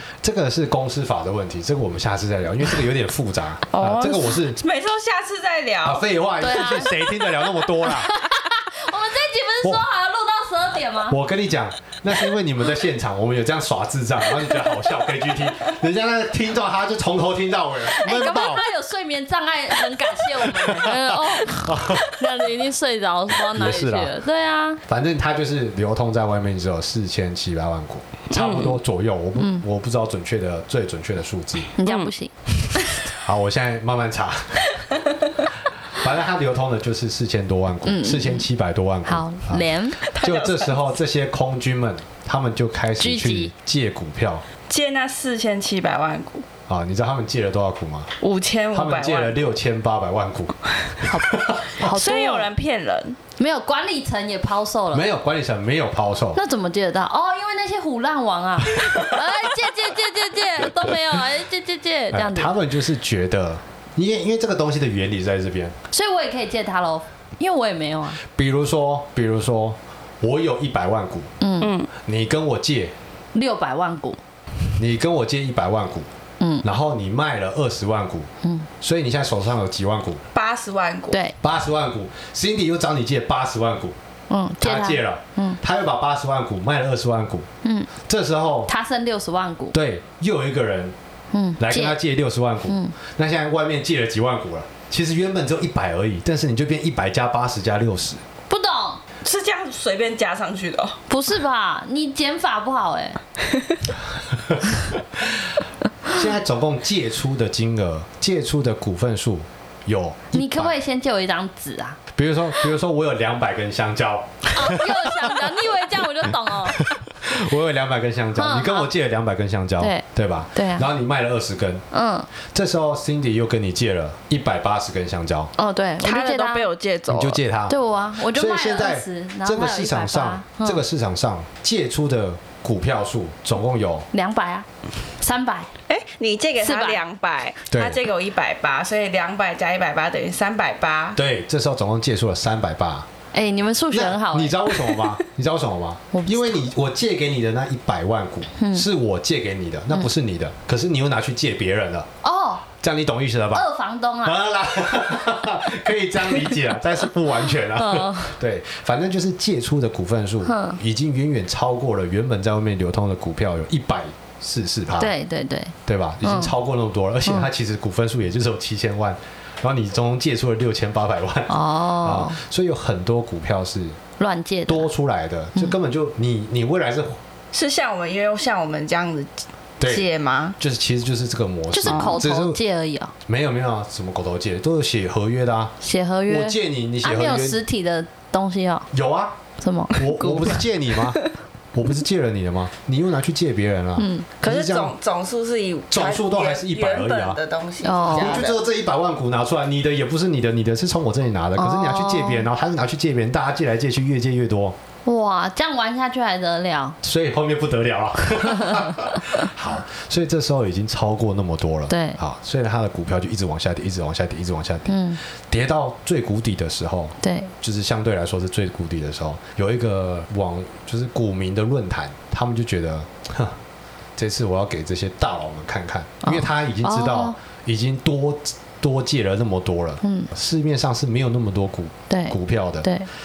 这个是公司法的问题，这个我们下次再聊，因为这个有点复 杂。啊哦，这个我是每次都下次再啊，聊。废话，对啊这 谁听得了那么多 啦？我们这一集不是说好要录到十二点吗？我跟你讲，那是因为你们在现场，我们有这样耍智障，然后你觉得好笑，可以去听。人家那听到他就从头听到尾了，哎、闷搞不好爆。他有睡眠障碍，很感谢我们。嗯哦，那你一定睡着，不知道哪里去也是了。对啊，反正他就是流通在外面只有四千七百万股，差不多左右。我不、嗯我不知道准确的最准确的数字。你这样不行。好，我现在慢慢 查。反正它流通的就是四千多万股，四千七百多万股。嗯好，啊连就这时候，这些空军们他们就开始去狙击借股票借那四千七百万股，啊！你知道他们借了多少股吗？五千他五们百借了万，六千八百万股，嗯好，好多哦所以有人骗人，没有管理层也抛售了。没有管理层没有抛售，那怎么借得到？哦，因为那些虎烂王 啊，哎，借借借借借都没有，哎，借借借这哎样子，他们就是觉得，因为因为这个东西的原理在这边，所以我也可以借他喽，因为我也没有啊。比如说，比如说我有一百万股，嗯嗯，你跟我借，六百万股，你跟我借一百万股，嗯，然后你卖了二十万股，嗯，所以你现在手上有几万股？八十万股，，对，八十万股，Cindy 又找你借八十万股，嗯，借他借了，嗯，他又把八十万股卖了二十万股，嗯，这时候他剩六十万股，对，又有一个人嗯，来借跟他借嗯六十万股，那现在外面借了几万股了，其实原本只有一百而已，但是你就变一百加八十加六十，不懂，是这样随便加上去的、哦。不是吧？你减法不好哎、现在总共借出的金额，借出的股份数有，你可不可以？先借我一张纸 啊？比如说，比如说我有两百根香 蕉，哦，又想到，你以为这样我就懂哦？我有两百根香蕉，嗯你跟我借了两百根香蕉，对对吧？对啊然后你卖了二十根， 嗯，这时候 Cindy 又跟你借了一百八十根香蕉，哦，对，我他就的借都他，被我借走你了，就借他，对我啊，我就所卖以现了二在十，然后这个市场上，嗯这个市场上借出的股票数总共有两百啊，三百，哎、你借给他400两百，对他借给我一百八，所以两百加一百八等于三百八。对，这时候总共借出了三百八。哎，你们数学很好那哎、你知道为什么 吗？你知道为什么吗我？不知因道为你我借给你的那一百万股、是我借给嗯你的，那不是你的，可是你又拿去借别人了，哦，这样你懂意思了吧？ 二房东啊，啊啦，可以这样理解 啊，但是不完全啊。 对，反正就是借出的股份数哦嗯已经远远超过了原本在外面流通的股票有一百四四趴。对嗯对对，对吧？已经超过那么多了，而且它其实股份数也就是有七千万，然后你总共借出了六千八百万啊、哦，所以有很多股票是乱借的，多出来嗯的，就根本就你你未来是是像我们因为像我们这样子对，借吗？就是其实就是这个模式，就是口啊只头是借而已哦，没有没有啊什么口头借，都有写合约的啊，写合约，我借你，你写啊，合没约、有实体的东西哦，有啊，什么？我 我不是借你吗？我不是借了你的吗？你又拿去借别人了、嗯，可是这样总总数是以总数都还是100而已啊原本的东西是哦这我样就只的。有这一百万股拿出来，你的也不是你的，你的是从我这里拿的，可是你拿去借别人，哦然后他是拿去借别人，大家借来借去，越借越多，哇，这样玩下去还得了？所以后面不得了 了。好，所以这时候已经超过那么多了。对好，所以它的股票就一直往下跌，一直往下跌，一直往下跌，嗯，跌到最谷底的时候，对，就是相对来说是最谷底的时候，有一个网就是股民的论坛，他们就觉得，哼，这次我要给这些大佬们看看，因为他已经知道、哦已经多多借了那么多了，嗯，市面上是没有那么多股对股票的，，对，